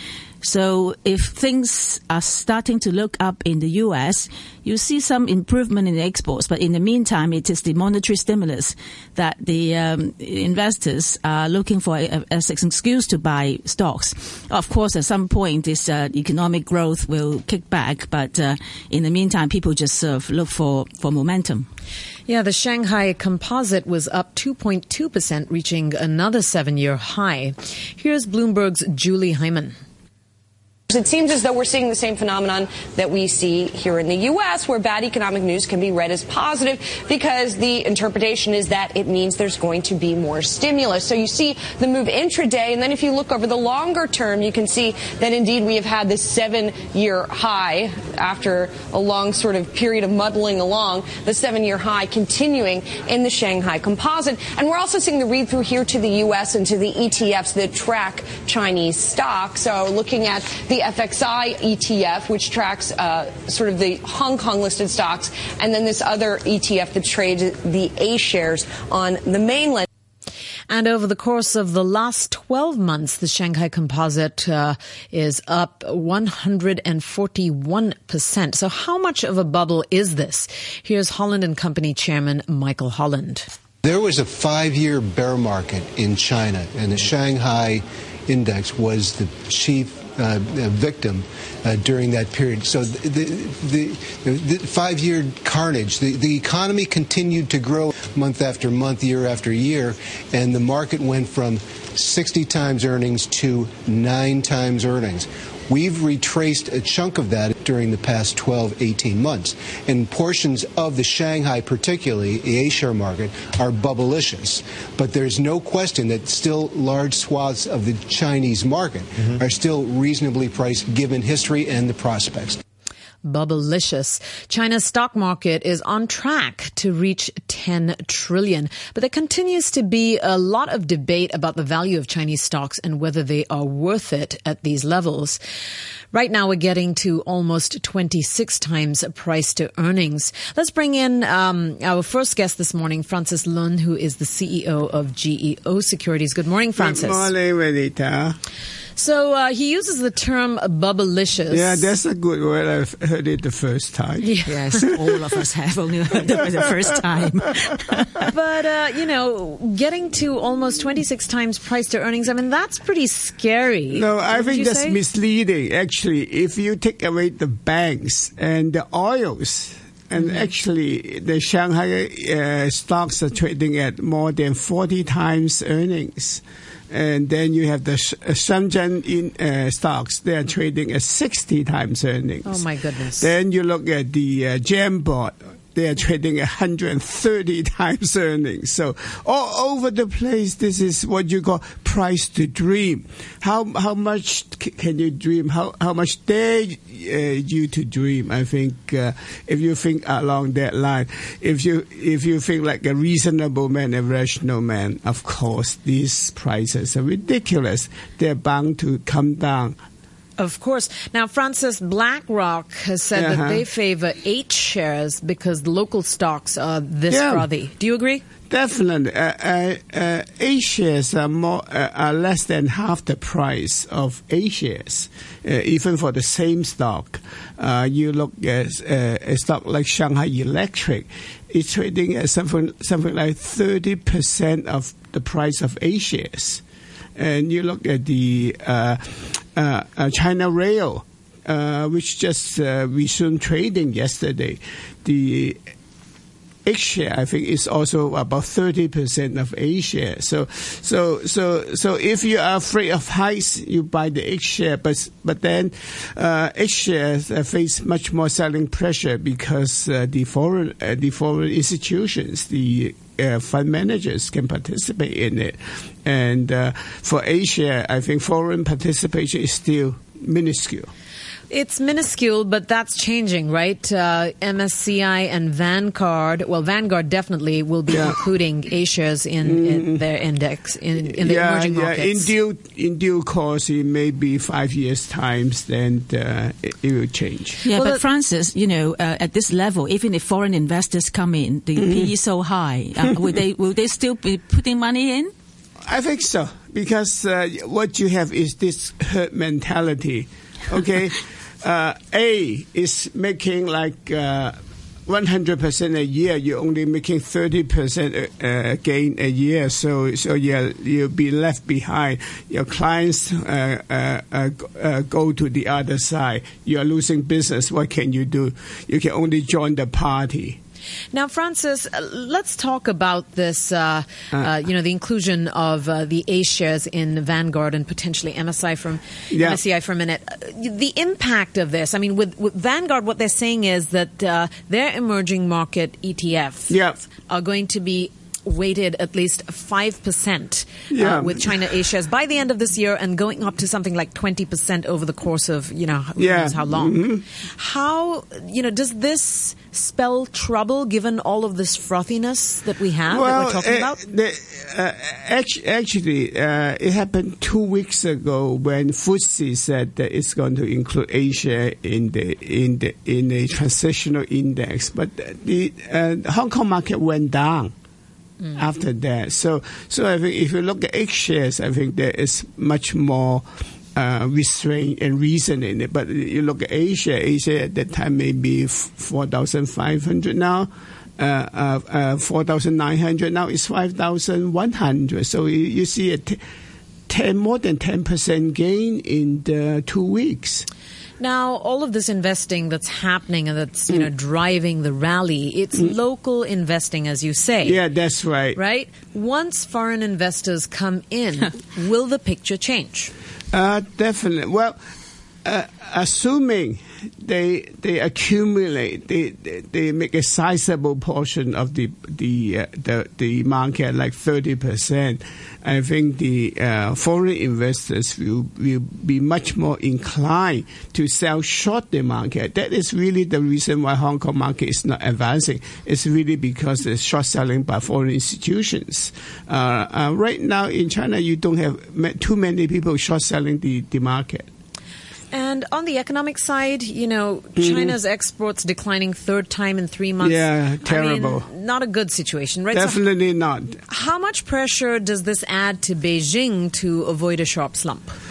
So if things are starting to look up in the U.S., you see some improvement in the exports. But in the meantime, it is the monetary stimulus that the um, investors are looking for as an excuse to buy stocks. Of course, at some point, this uh, economic growth will kick back. But uh, in the meantime, people just look for, for momentum. Yeah, the Shanghai Composite was up 2.2%, reaching another seven year high. Here's Bloomberg's Julie Hyman. It seems as though we're seeing the same phenomenon that we see here in the U.S., where bad economic news can be read as positive because the interpretation is that it means there's going to be more stimulus. So you see the move intraday, and then if you look over the longer term, you can see that indeed we have had this seven year high after a long sort of period of muddling along, the seven year high continuing in the Shanghai composite. And we're also seeing the read through here to the U.S. and to the ETFs that track Chinese stocks. So looking at the FXI ETF, which tracks uh, sort of the Hong Kong listed stocks, and then this other ETF that trades the A shares on the mainland. And over the course of the last 12 months, the Shanghai Composite uh, is up 141%. So how much of a bubble is this? Here's Holland and Company Chairman Michael Holland. There was a five-year bear market in China, and the Shanghai index was the chief uh, victim uh, during that period. So the, the, the, the five-year carnage, the, the economy continued to grow month after month, year after year, and the market went from 60 times earnings to nine times earnings. We've retraced a chunk of that during the past 12, 18 months. And portions of the Shanghai, particularly the A-share market, are bubblicious. But there's no question that still large swaths of the Chinese market mm-hmm. are still reasonably priced given history and the prospects. Bubblicious. China's stock market is on track to reach 10 trillion, but there continues to be a lot of debate about the value of Chinese stocks and whether they are worth it at these levels. Right now, we're getting to almost 26 times price to earnings. Let's bring in um, our first guest this morning, Francis Lun, who is the CEO of GEO Securities. Good morning, Francis. Good morning, Renita. So uh, he uses the term bubblicious. Yeah, that's a good word. I've heard it the first time. Yes, all of us have only heard it for the first time. but, uh, you know, getting to almost 26 times price to earnings, I mean, that's pretty scary. No, I think that's say? misleading, actually. If you take away the banks and the oils, and mm-hmm. actually, the Shanghai uh, stocks are trading at more than 40 times earnings and then you have the uh, Shenzhen in uh, stocks. They are trading at 60 times earnings. Oh my goodness! Then you look at the uh, GEM board they are trading 130 times earnings. So all over the place, this is what you call price to dream. How how much can you dream? How how much dare uh, you to dream? I think uh, if you think along that line, if you if you think like a reasonable man, a rational man, of course these prices are ridiculous. They're bound to come down of course. Now, Francis BlackRock has said uh-huh. that they favor H shares because the local stocks are this yeah. frothy. Do you agree? Definitely, uh, uh, uh, A shares are more uh, are less than half the price of A shares, uh, even for the same stock. Uh, you look at a stock like Shanghai Electric, it's trading at something something like thirty percent of the price of A shares and you look at the uh, uh, uh, China Rail, which just resumed trading yesterday, the H share, I think, is also about thirty percent of A share. So, so, so, so, if you are afraid of heights, you buy the H share. But, but then, uh, H shares face much more selling pressure because uh, the foreign, uh, the foreign institutions, the uh, fund managers can participate in it. And uh, for A share, I think foreign participation is still minuscule. It's minuscule, but that's changing, right? Uh, MSCI and Vanguard. Well, Vanguard definitely will be yeah. including A shares in, in, mm-hmm. their index in, in the yeah, emerging markets. Yeah, in due in due course, in maybe five years' times, then uh, it, it, will change. Yeah, well, but Francis, you know, uh, at this level, even if foreign investors come in, the mm-hmm. PE so high, uh, will they will they still be putting money in? I think so because uh, what you have is this herd mentality. Okay. uh, A is making like uh, 100% a year, you're only making 30% uh, gain a year. So, so yeah, you'll be left behind. Your clients uh, uh, uh, uh, go to the other side. You're losing business. What can you do? You can only join the party. Now, Francis, let's talk about this. Uh, uh, you know, the inclusion of uh, the A shares in Vanguard and potentially MSI from Yeah. MSCI for a minute. The impact of this. I mean, with, with Vanguard, what they're saying is that uh, their emerging market ETFs Yeah. are going to be weighted at least 5% Yeah. uh, with China A shares by the end of this year and going up to something like 20% over the course of, you know, who Yeah. knows how long. Mhm. How, you know, does this spell trouble given all of this frothiness that we have that we're talking uh, about? The, uh, act- actually, uh, it happened two weeks ago when FTSE said that it's going to include A share in the in the in the transitional index, but the uh, Hong Kong market went down. After that, so so I think if you look at H shares, I think there is much more uh, restraint and reason in it. But you look at A share, Asia at that time maybe four thousand five hundred now. Uh, uh, uh, 4,900 now it's 5,100 so you, you see a t- 10 more than 10% gain in the two weeks Now, all of this investing that's happening and that's, you know, driving the rally, it's local investing, as you say. yeah that's right Right? Once foreign investors come in, will the picture change? Uh, definitely. Well, uh, assuming they they accumulate, they, they make a sizable portion of the the uh, the, the market, like thirty percent. I think the uh, foreign investors will will be much more inclined to sell short the market. That is really the reason why Hong Kong market is not advancing. It's really because it's short selling by foreign institutions. Uh, uh, right now in China, you don't have too many people short selling the, the market. And on the economic side, you know, China's exports declining third time in three months. Yeah, I mean, terrible. not a good situation, right? So Definitely not. how much pressure does this add to Beijing to avoid a sharp slump?